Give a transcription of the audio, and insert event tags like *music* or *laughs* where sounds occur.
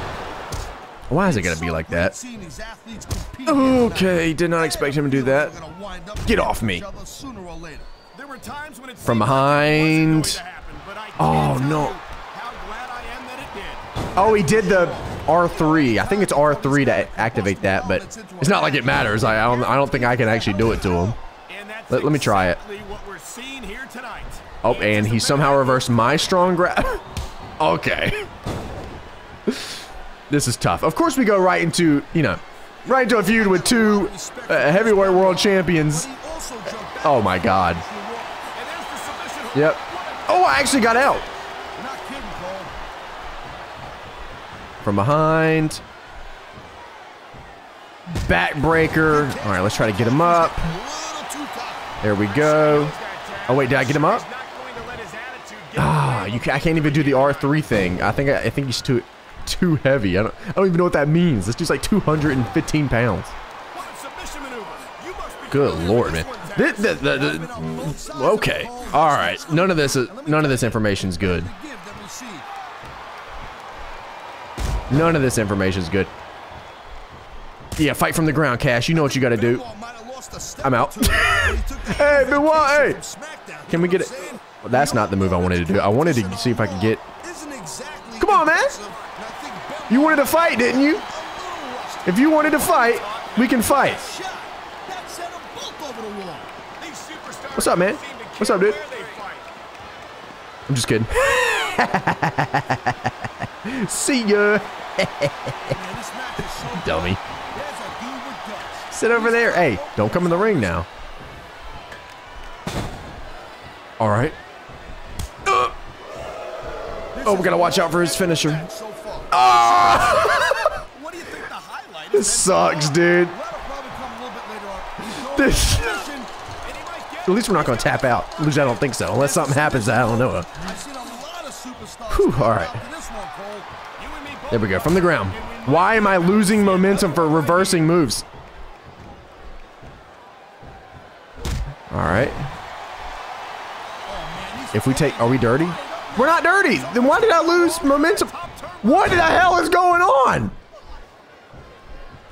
Why is it gonna be like that? Seeing these athletes compete Okay, did not expect him to do that. They're gonna wind up Get off me. each other Sooner or later. There were times when it From seemed like it wasn't behind. going to happen, but I Oh, no. you How glad I am that it did. Oh, he did the R3. I think it's R3 to activate that, but it's not like it matters. I, I, don't, I don't think I can actually do it to him. Let, let me try it. Oh, and he somehow reversed my strong grab. *laughs* okay. This is tough. Of course, we go right into, you know, right into a feud with two uh, heavyweight world champions. Oh, my God. Yep. Oh, I actually got out. From behind. Backbreaker. All right, let's try to get him up. There we go. Oh, wait, did I get him up? Ah, you can, I can't even do the R3 thing. I think I, I think he's too too heavy. I don't, I don't even know what that means. This dude's like 215 pounds. Good lord, man. This, the, the, the, okay. All right. None of this is, none of this information is good. None of this information is good. Yeah, fight from the ground, Kash. You know what you got to do. I'm out. *laughs* hey, Benoit, hey. Can we get it? Well, that's not the move I wanted to do. I wanted to see if I could get... Come on, man. You wanted to fight, didn't you? If you wanted to fight, we can fight. What's up, man? What's up, dude? I'm just kidding. *laughs* See ya. *laughs* Dummy. Sit over there. Hey, don't come in the ring now. All right. Uh. Oh, we gotta watch out for his finisher. Ah! this sucks, dude. This. At least we're not gonna tap out. At least I don't think so. Unless something happens that I don't know of. Whew, all right. There we go. From the ground. Why am I losing momentum for reversing moves? All right. If we take, are we dirty? We're not dirty. Then why did I lose momentum? What the hell is going on?